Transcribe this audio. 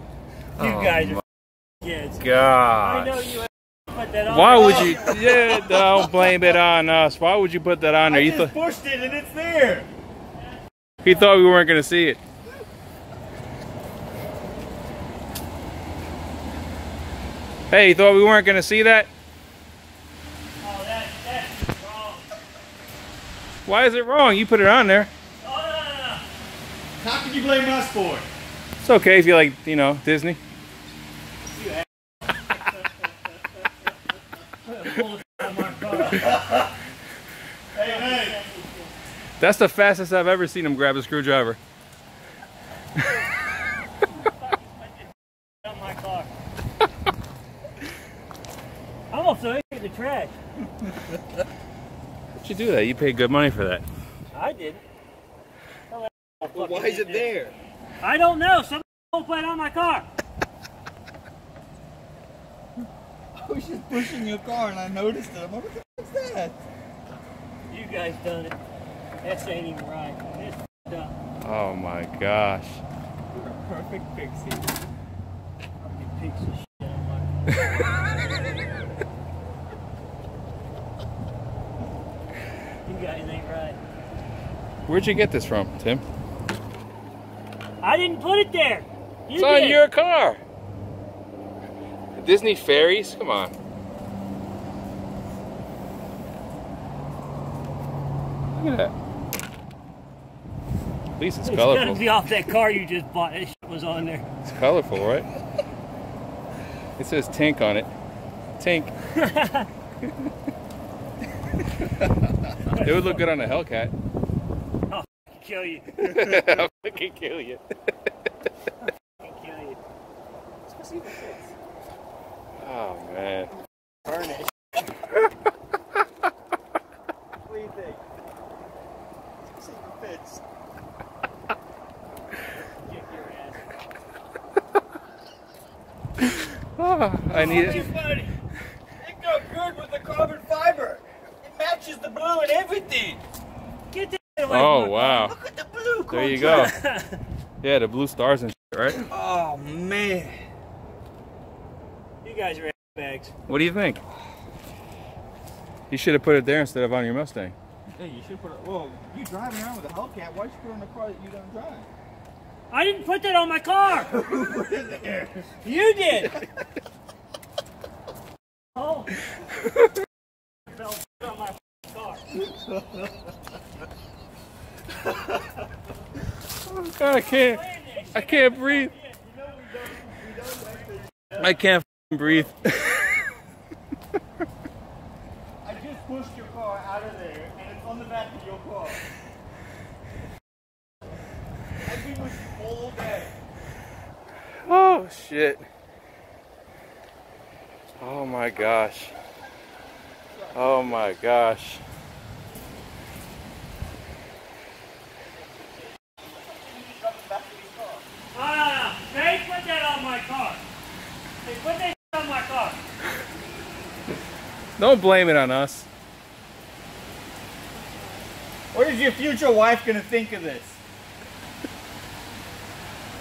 You Oh guys are my kids. I God. know you put that on. Why would you? Yeah, don't blame it on us. Why would you put that on there? I You just pushed it and it's there. he thought we weren't gonna see it. Hey, you thought we weren't gonna see that? Oh, that, that's wrong. Why is it wrong? You put it on there. Oh, no, no, no. How can you blame us for it? It's okay if you like, you know, Disney. Bullshit on. Hey. That's the fastest I've ever seen him grab a screwdriver. on my car. I'm gonna in the trash. Why'd you do that? You paid good money for that. I did. Well, why is it there? I don't know. Somebody put it on my car. I was just pushing your car and I noticed it. I'm like, what the fuck is that? You guys done it. This ain't even right. This up. Oh my gosh. You're a perfect pixie. You piece of shit on my car. You guys ain't right. Where'd you get this from, Tim? I didn't put it there. You It's on your car. Disney fairies? Come on. Look at that. At least it's It's gotta be off that car you just bought. This shit was on there. It's colorful, right? It says Tink on it. Tink. it would look good on a Hellcat. Kill you. I'll fucking kill you. Kill you. Oh man. Burn it. What do you think? See if it fits. Kick your ass. Ah, I need it. It go good with the carbon fiber. It matches the blue and everything. Get that away Oh from wow. Look at the blue. There you go. Yeah, the blue stars and shit, right? Oh man. You guys are bags. What do you think? You should have put it there instead of on your Mustang. Hey, you should put it. Well, you driving around with a Hellcat. Why'd you put it on the car that you don't drive? I didn't put that on my car. Put it there. You did. oh. Fell on my car. God, I can't. I can't breathe. I can't f***ing breathe. I just pushed your car out of there, and it's on the back of your car. I've been with you all day. oh shit. Oh my gosh. Oh my gosh. Ah, they put that on my car. They put that on my car. Don't blame it on us. What is your future wife gonna think of this?